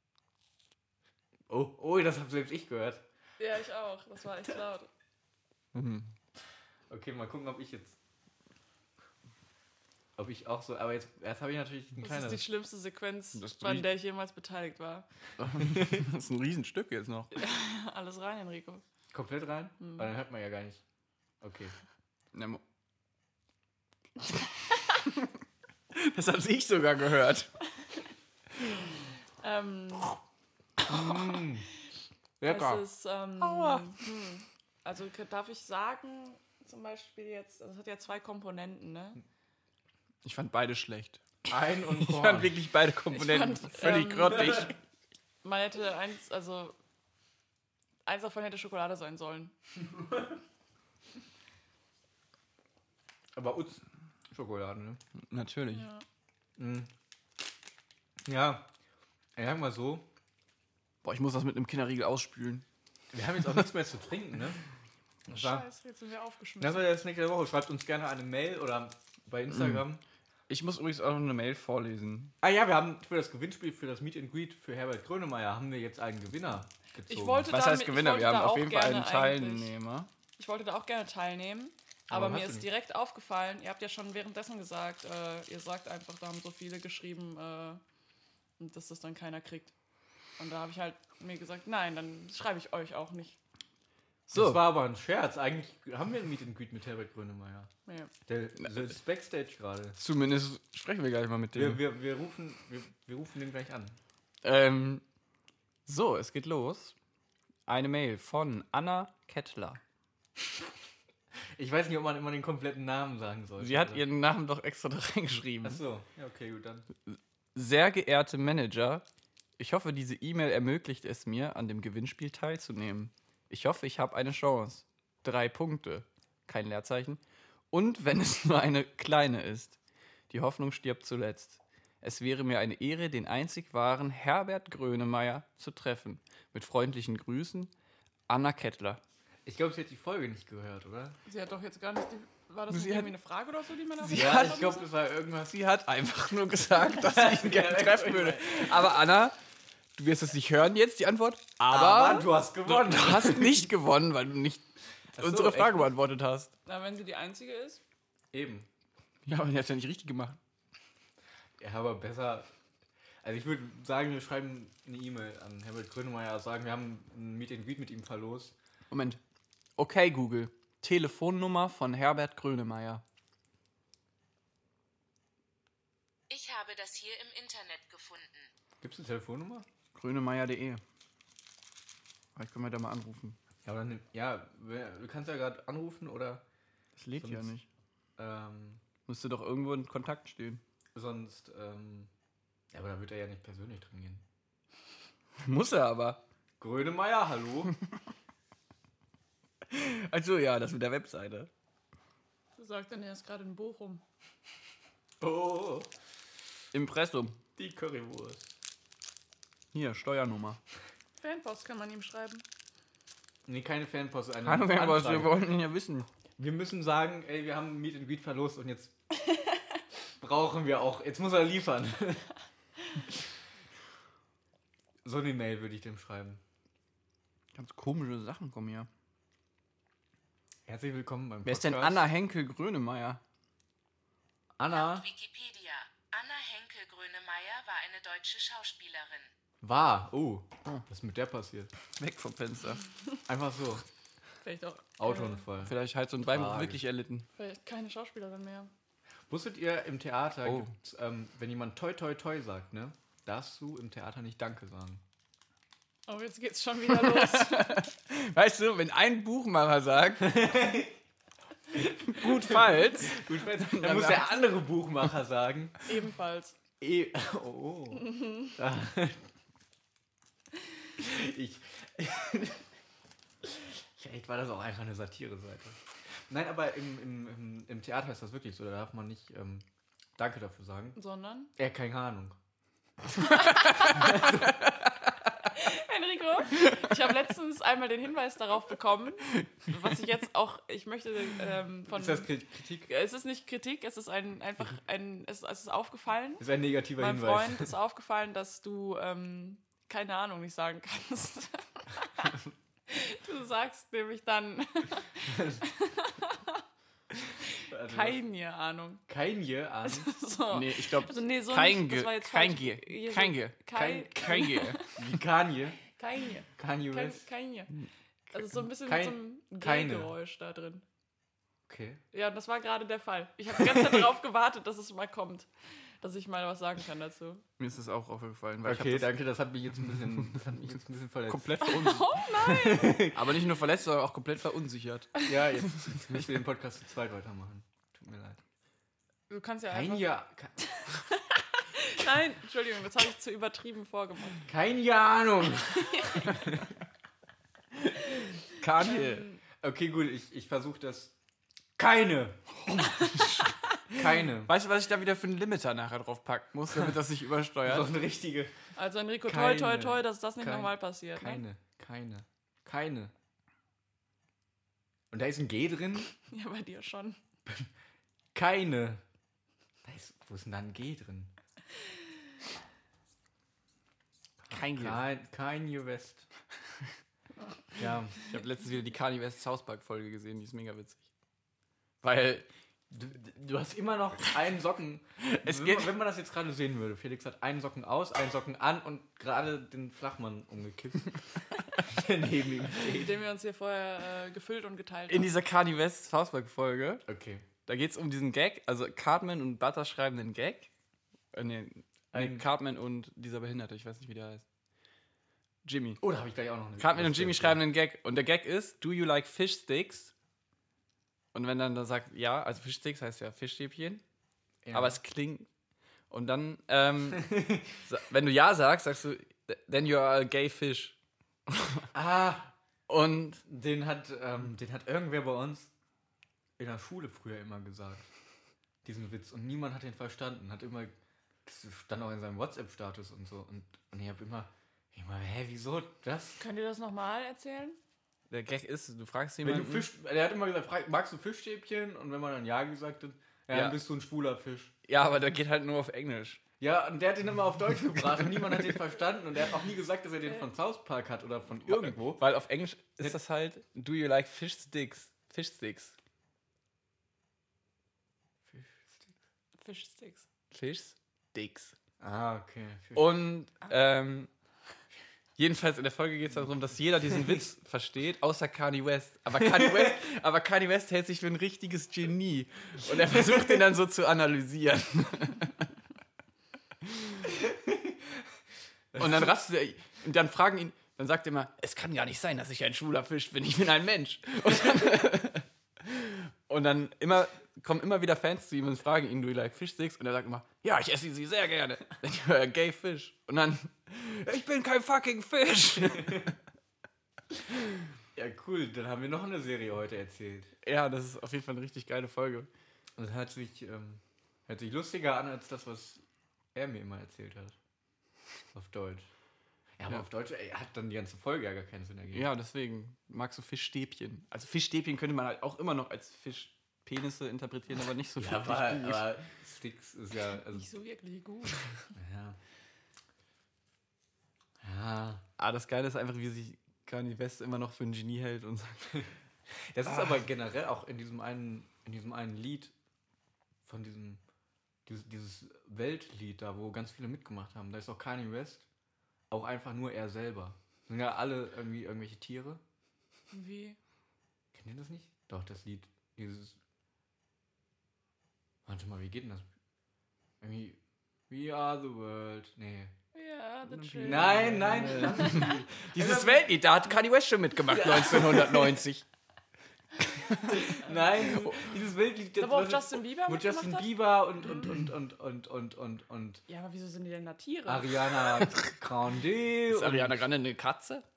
Oh, oh, das habe selbst ich gehört. Ja, ich auch. Das war echt laut. Mhm. Okay, mal gucken, ob ich jetzt. Ob ich auch so. Aber jetzt, jetzt habe ich natürlich ein Das ist die kleines. schlimmste Sequenz, Das riecht- an der ich jemals beteiligt war. Das ist ein Riesenstück jetzt noch. Alles rein, Enrico. Komplett rein? Hm. Weil dann hört man ja gar nicht. Okay. Na, mo- Das habe ich sogar gehört. Ähm, Mm. Lecker. es ist, ähm, hm. also k- darf ich sagen, zum Beispiel jetzt, also es hat ja zwei Komponenten, ne? Ich fand beide schlecht. Ein und Ich fand Korn. wirklich beide Komponenten Ich fand, völlig ähm, grottig. Man hätte eins, also eins davon hätte Schokolade sein sollen. Aber Utz. Schokolade, ne? Natürlich. Mm. Ja, ich sag mal so, Boah, ich muss das mit einem Kinderriegel ausspülen. wir haben jetzt auch nichts mehr zu trinken, ne? Das war, Scheiße, jetzt sind wir das aufgeschmissen. war der Snack der Woche. Schreibt uns gerne eine Mail oder bei Instagram. Ich muss übrigens auch noch eine Mail vorlesen. Hm. Ah ja, wir haben für das Gewinnspiel, für das Meet and Greet für Herbert Grönemeyer haben wir jetzt einen Gewinner gezogen. Ich wollte Was heißt damit- ich Gewinner? wollte Wir haben da auf auch jeden Fall einen gerne eigentlich- Teilnehmer. Ich wollte da auch gerne teilnehmen, Aber hast aber, mir du ist nicht. direkt aufgefallen, ihr habt ja schon währenddessen gesagt, äh, ihr sagt einfach, da haben so viele geschrieben, äh, und dass das dann keiner kriegt. Und da habe ich halt mir gesagt, nein, dann schreibe ich euch auch nicht. so. Das war aber ein Scherz. Eigentlich haben wir ein Meet and Greet mit Herbert Grönemeyer. Nee. Der, der ist Backstage gerade. Zumindest sprechen wir gleich mal mit Wir, dem. wir, wir, rufen, wir, wir rufen den gleich an. Ähm, so, es geht los. Eine Mail von Anna Kettler. Ich weiß nicht, ob man immer den kompletten Namen sagen soll. Sie hat ihren Namen doch extra da reingeschrieben. Achso, ja, okay, gut, dann. Sehr geehrte Manager, Ich hoffe, diese E-Mail ermöglicht es mir, an dem Gewinnspiel teilzunehmen. Ich hoffe, ich habe eine Chance. Drei Punkte. Kein Leerzeichen. Und wenn es nur eine kleine ist. Die Hoffnung stirbt zuletzt. Es wäre mir eine Ehre, den einzig wahren Herbert Grönemeyer zu treffen. Mit freundlichen Grüßen, Anna Kettler. Ich glaube, sie hat die Folge nicht gehört, oder? Sie hat doch jetzt gar nicht die. War das nicht Sie irgendwie eine Frage oder so, die man da Sie beantworten hat- ich glaube, musste? das war irgendwas. Sie hat einfach nur gesagt, dass ich ihn gerne treffen würde. Aber Anna, du wirst es nicht hören jetzt, die Antwort. Ah, Aber, du hast gewonnen. du hast nicht gewonnen, weil du nicht Ach so, unsere Frage echt? beantwortet hast. Na, wenn sie die einzige ist. Eben. Ja, aber die hat es ja nicht richtig gemacht. Ja, aber besser. Also ich würde sagen, wir schreiben eine E-Mail an Herbert Grönemeyer, sagen, wir haben ein Meet and Greet mit ihm verlost. Moment. Okay, Google. Telefonnummer von Herbert Grönemeyer. Ich habe das hier im Internet gefunden. Gibt es eine Telefonnummer? Grönemeyer.de. Vielleicht können wir da mal anrufen. Ja, oder ne, ja wer- du kannst ja gerade anrufen oder Das lädt Sonst- ja nicht. ähm, Müsste doch irgendwo in Kontakt stehen. sonst. Ähm, ja, aber da wird er ja nicht persönlich dran gehen. Muss er aber. Grönemeyer, hallo? Also ja, das mit der Webseite. Sie sagt dann, er ist gerade in Bochum. oh, Impressum. die Currywurst. Hier, Steuernummer. Fanpost kann man ihm schreiben. Nee, keine Fanpost. Eine Keine Ahnung, was wir Anfrage. wollen ihn ja wissen. Wir müssen sagen, ey, wir haben ein Meet and Greet verlost und jetzt brauchen wir auch, jetzt muss er liefern. so eine Mail würde ich dem schreiben. Ganz komische Sachen kommen hier. Herzlich willkommen beim Wer ist denn Podcast. Anna Henkel Grönemeyer? Anna Laut Wikipedia. Anna Henkel Grönemeyer war eine deutsche Schauspielerin. war, oh, Ah. was ist mit der passiert? Weg vom Fenster. Einfach so, Vielleicht auch. Autounfall. Vielleicht hat so ein Beinbruch Tragisch. wirklich erlitten. Vielleicht keine Schauspielerin mehr. Wusstet ihr, im Theater, Oh. gibt's, ähm, wenn jemand toi toi toi sagt, ne, darfst du im Theater nicht Danke sagen. Oh, jetzt geht's schon wieder los. Weißt du, wenn ein Buchmacher sagt, gut falls, Gut, dann muss der andere Buchmacher sagen. Ebenfalls. E oh. Da- ich. Vielleicht war das auch einfach eine Satire-Seite. Nein, aber im, im, im, im Theater ist das wirklich so. Da darf man nicht ähm, Danke dafür sagen. Sondern. Äh, keine Ahnung. Enrico, ich habe letztens einmal den Hinweis darauf bekommen, was ich jetzt auch. Ich möchte ähm, von. ist das Kri- Kritik? es ist nicht Kritik, es ist ein, einfach ein. Es, es ist aufgefallen. Ist ein negativer Mein Hinweis. Freund ist aufgefallen, dass du ähm, keine Ahnung nicht sagen kannst. du sagst nämlich dann Also, ah, keine Ahnung. Kein Je an. So. Nee, ich glaube, Also, nee, so kein nicht, das Ge, war jetzt kein falsch. Ge, Hier so- kein Ge, Kein, kein Ge. Wie Kanye. Kanye. Kanye Kein, West. Kanye. Also so ein bisschen Kein- mit so einem keine. Geräusch da drin. Okay. Ja, und das war gerade der Fall. Ich habe die ganze Zeit darauf gewartet, dass es mal kommt. Dass ich mal was sagen kann dazu. Mir ist das auch aufgefallen, weil Okay, ich habe danke. Das hat mich jetzt ein bisschen, das hat mich jetzt ein bisschen das verletzt. Oh komplett verunsichert. Aber nicht nur verletzt, sondern auch komplett verunsichert. Ja, jetzt, jetzt müssen wir den Podcast zu zweit weitermachen. Tut mir leid. Du kannst ja Kein einfach... Jahr. Nein, Entschuldigung, das habe ich zu übertrieben vorgemacht. Kein Jahr Ahnung. Ähm. Ähm. Kanye. Okay, gut, ich, ich versuche das. Keine. Keine. Weißt du, was ich da wieder für einen Limiter nachher drauf packen muss, damit das nicht So übersteuert? eine richtige. Also Enrico, Keine. toi, toi, toi, dass das nicht Keine. nochmal passiert. Ne? Keine, keine, keine. Und da ist ein G drin? Ja, bei dir schon. Keine. Da ist, wo ist denn da ein G drin? Kein Ge. Kein, kein West. Ja. Ich habe letztens wieder die Kanye West South Park Folge gesehen, die ist mega witzig. Weil Du, du hast immer noch einen Socken. Es wenn, geht- man, wenn man das jetzt gerade sehen würde, Felix hat einen Socken aus, einen Socken an und gerade den Flachmann umgekippt. der neben ihm steht. Mit dem wir uns hier vorher äh, gefüllt und geteilt in haben. dieser Kanye West South Park Folge, Okay. da geht es um diesen Gag, also Cartman und Butter schreiben den Gag. Äh, nee, nee Ein- Cartman und dieser Behinderte, ich weiß nicht, wie der heißt. Jimmy. Oh, da habe ich gleich auch noch eine Cartman und lustige Jimmy schreiben den Gag und der Gag ist, do you like fish sticks? Und wenn dann da sagt, ja, also Fish Sticks heißt ja Fischstäbchen, Ja. aber es klingt. Und dann, ähm, sa- wenn du ja sagst, sagst du, Th- Then you are a gay fish. Ah, Und den hat, ähm, den hat irgendwer bei uns in der Schule früher immer gesagt. Diesen Witz. Und niemand hat den verstanden. Hat immer, das stand auch in seinem WhatsApp-Status und so. Und, und ich habe immer, immer, hä, wieso das? Könnt ihr das nochmal erzählen? der Gag ist, du fragst Wenn jemanden. du Fisch, er hat immer gesagt, frag, magst du Fischstäbchen? Und wenn man dann Ja gesagt hat, ja, Ja. dann bist du ein schwuler Fisch. Ja, aber der geht halt nur auf Englisch. Ja, und der hat den immer auf Deutsch gebracht und niemand hat den verstanden. Und er hat auch nie gesagt, dass er den von South Park hat oder von irgendwo. Weil auf Englisch ist das halt, do you like fish sticks? Fish sticks. Fischsticks. Fish sticks. Ah, okay. Und ähm, jedenfalls in der Folge geht es darum, dass jeder diesen Witz versteht, außer Kanye West. Aber Kanye West, aber Kanye West hält sich für ein richtiges Genie. Und er versucht den dann so zu analysieren. Und dann rastet er, und dann fragen ihn, dann sagt er immer, es kann gar nicht sein, dass ich ein schwuler Fisch bin, ich bin ein Mensch. Und dann, und dann immer, kommen immer wieder Fans zu ihm und fragen ihn, do you like fish sticks? Und er sagt immer, ja, ich esse sie sehr gerne. Then you are a gay fish. Und dann, ich bin kein fucking Fisch. Ja, cool. Dann haben wir noch eine Serie heute erzählt. ja, das ist auf jeden Fall eine richtig geile Folge. Das hört sich, ähm, hört sich lustiger an als das, was er mir immer erzählt hat. Auf Deutsch. Ja, aber Ja. auf Deutsch ey, hat dann die ganze Folge ja gar keinen Sinn ergeben. Ja, deswegen magst du Fischstäbchen. Also Fischstäbchen könnte man halt auch immer noch als Fischpenisse interpretieren, aber nicht so Ja, aber, wirklich gut. aber Sticks ist ja. Also, Nicht so wirklich gut. ja. ja. Ah, das Geile ist einfach, wie sich Kanye West immer noch für ein Genie hält und sagt, Das Ah. ist aber generell auch in diesem einen, in diesem einen Lied von diesem, dieses, dieses Weltlied da, wo ganz viele mitgemacht haben. Da ist auch Kanye West, auch einfach nur er selber. Sind ja alle irgendwie irgendwelche Tiere. Wie? Kennt ihr das nicht? Doch, das Lied, dieses. Warte mal, wie geht denn das? Irgendwie. We are the world. Nee. Ja, the chill. Nein, nein. dieses Weltlied, da hat Kanye West schon mitgemacht, 1990. nein, dieses Weltlied. Da wo auch Justin Bieber Wo mitgemacht Justin hat? Bieber und, und, und, und, und, und, und, und Ja, aber wieso sind die denn da Tiere? Ah, Ariana Grande. Ist und- Ariana Grande eine Katze?